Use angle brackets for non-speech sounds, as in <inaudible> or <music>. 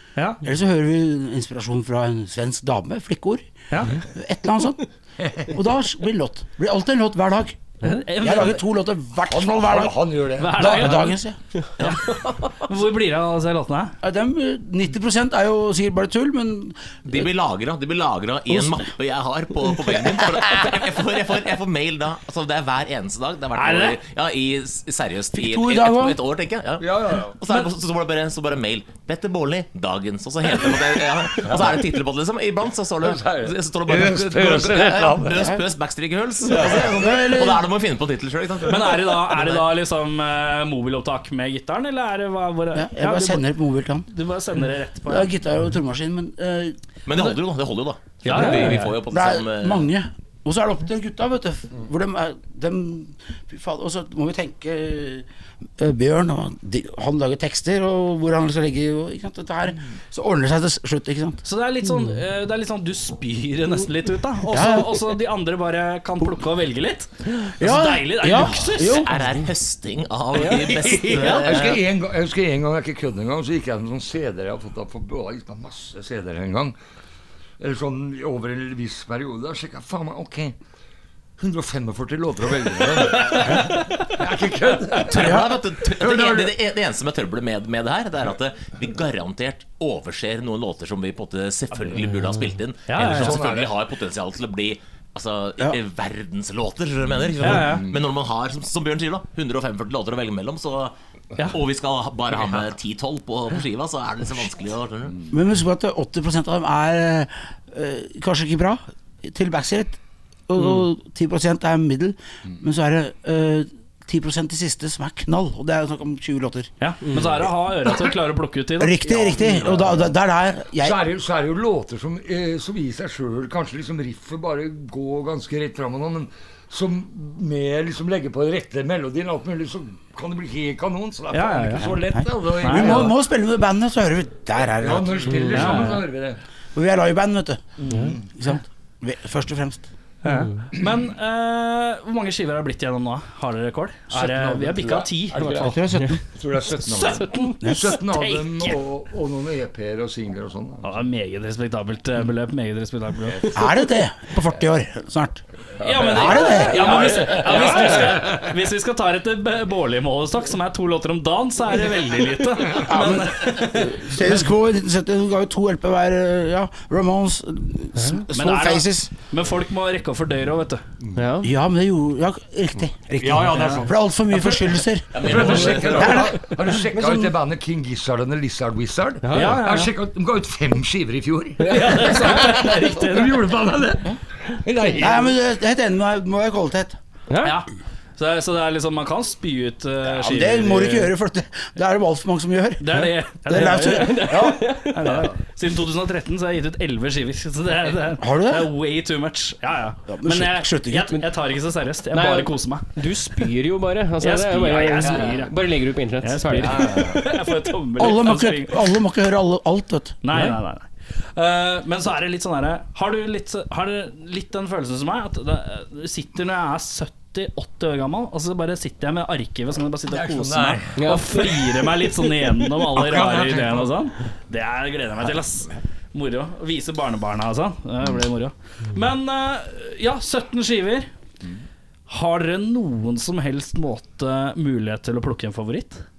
Ja. Eller så hører vi inspirasjon fra en svensk dame, flikkeord. Ja. <laughs> Et eller annet sånt. Og da blir det låt. Det blir alltid en låt hver dag. Jeg lager to låter i hvert fall hver dag. Han gjør det. Hver Da, dag, ja. dagens, ja. Hvor blir det av disse låtene? Ja, dem, eh, 90 er jo sikkert bare tull, men De blir lagra de blir lagret i en mappe jeg har på, på veggen min. For jeg, får, jeg, får, jeg får mail da. Altså, det er hver eneste dag. Det har vært Er det over- ja, i, s- seriøst i Fikk et, to i et, dag et, også? et år, tenker jeg. Ja. Ja, ja, ja. Og så, er det, så, så, var det bare, så bare mail. Petter Baarli, dagens. Og så, heter det, ja, og så er det titler på det, liksom. Iblant så står det, så står det bare Øs, pøs, eller et eller annet. Øs Pøs Backstreet Girls. Og, så, og da er det må finne på tittel sjøl. Men er det da, er det da liksom eh, mobilopptak med gitaren, eller er det hva hvor, ja, jeg Ja, bare du, sender det på mobil til han. Du bare sender det rett på? Ja, gitar og trommaskin, men eh, Men det holder jo, da. Det holder jo, da. Ja, ja, ja, ja. Vi, vi får jo på det det eh, er samme mange. Og så er det opp til gutta, vet du. Hvor dem er, dem- fy faen, og så må vi tenke eh, Bjørn, og de, han lager tekster, og hvor han skal legge og, ikke sant, dette her. Så ordner det seg til slutt, ikke sant. Så det er litt sånn, eh, det er litt sånn du spyr nesten litt ut, da. Og så- Mm. Ja. Og så de andre bare kan plukke og velge litt. Det er så Ja, deilig. Det er ja, luksus. jo. Er det høsting av de beste Jeg husker, en gang, jeg husker en gang, jeg er ikke kødder engang, så gikk jeg med sånn CD-er jeg har fått opp for det var gitt meg masse CD-er en gang. Eller sånn over en viss periode. Da sjekka jeg faen meg Ok. 145 låter å velge mellom. Jeg er ikke kødd! Trøbbelet, vet du, tø- Ja, det, det er det, det, det eneste med trøbbelet med, med det her, det er at det, vi garantert overser noen låter som vi på en måte selvfølgelig burde ha spilt inn. Ja, ja, ja. Eller som Sånn er det. selvfølgelig har potensial til å bli Altså, Ja. i- verdenslåter, skjønner du hva jeg mener. Ja, ja. Men når man har, som, som Bjørn sier, da 145 låter å velge mellom, så og vi skal ha- bare ha med 10-12 på, på skiva, så er det liksom vanskelig å skjønner du? Men husk på at 80 av dem er eh, kanskje ikke bra til backseat, og, og 10 er middel, men så er det eh, 10 til siste som er knall, og det er snakk om 20 låter. Ja, Men så er det å ha øra til å klare å plukke ut i. Da. Riktig, riktig. Og da, da, der er Så jeg er det, jo- så er det jo låter som, eh, som i seg sjøl kanskje liksom riffet bare går ganske rett fram og noe, men som med liksom legge på den rette melodien og alt mulig, så kan det bli helt kanon. Så det er Ja, faen ja, ikke ja. så lett. Da. Det Vi er- må, må spille med bandet, så hører vi Der er det. Ja, låter. når vi spiller sammen, så hører vi det. For vi er liveband, vet du. Ikke sant? Vi, først og fremst. Men eh, hvor mange skiver har det blitt gjennom nå? Har dere rekord? Er det, vi har bikka ti, i hvert fall. Jeg tror det er 17. Jeg tror det er 17 av dem. 17 av dem og, og noen EP-er og singler og sånn. da. Ja, det er meget respektabelt eh, beløp. Meget respektabelt beløp. Er det det? På 40 år snart. Ja, men, Er det det? Ja, men hvis, ja, hvis, du skal, hvis vi skal ta eh, det etter Bårli-målestokk, som er to låter om dagen, så er det veldig lite. Men, Status Quo i 1970 ga jo to LP hver. eh, Ja, Ramones, S- Small er det- Faces. men folk må rekke å fordøye òg, vet du. Ja. Ja, men det gjorde Ja, riktig. riktig. Ja, ja, det er sånn. For det er altfor mye forstyrrelser. Har du sjekket- Har du sjekka ut det bandet King Gizzard and the Lizard Wizard? sånn- ja, ja. Jeg har sjekket ut, De ga ut fem skiver i fjor. Det er <laughs> riktig. De gjorde faen meg det! Nei, men jeg er helt enig med deg. Det må være kvalitet. Ja. Ja. Så det er, så det er liksom, man kan spy ut uh, Ja, men skiver. det må du ikke i- gjøre, for det, det er det altfor mange som gjør. Det er det. Det er jeg gjør. laus- ja. Det er det jeg gjør. Siden 2013 så har jeg gitt ut 11 skiver. Så det er, det er, Har du det? er way too much. Ja, ja. Ja, men Men slutt- jeg, slutt, gutt. jeg, jeg tar ikke så seriøst. Jeg Nei, bare jeg- koser meg. Du spyr jo bare. Altså, Jeg det er jo spyr, bare, ja, jeg spyr, ja. bare legger ut på internett. Jeg Ferdig. <laughs> spyr. Jeg får et tommel. altså, Alle må, Jeg springer. ikke, alle må ikke høre alle, alt, vet du. Nei, nei, nei, nei. Eh, men så er det litt sånn herre Har du litt, har du litt den følelsen som meg? At det- eh, du sitter når jeg er 70-80 år gammel, og så bare sitter jeg med arkivet Sånn at jeg bare sitter og Det er koser sånn meg det Ja. og frier meg litt sånn gjennom alle Akkurat rare det jeg tenkte ideene på. og sånn. Det er, gleder jeg meg til, ass. Moro. Å vise barnebarna og sånn. Det blir moro. Men eh, ja, 17 skiver. Har dere noen som helst måte mulighet til å plukke en favoritt?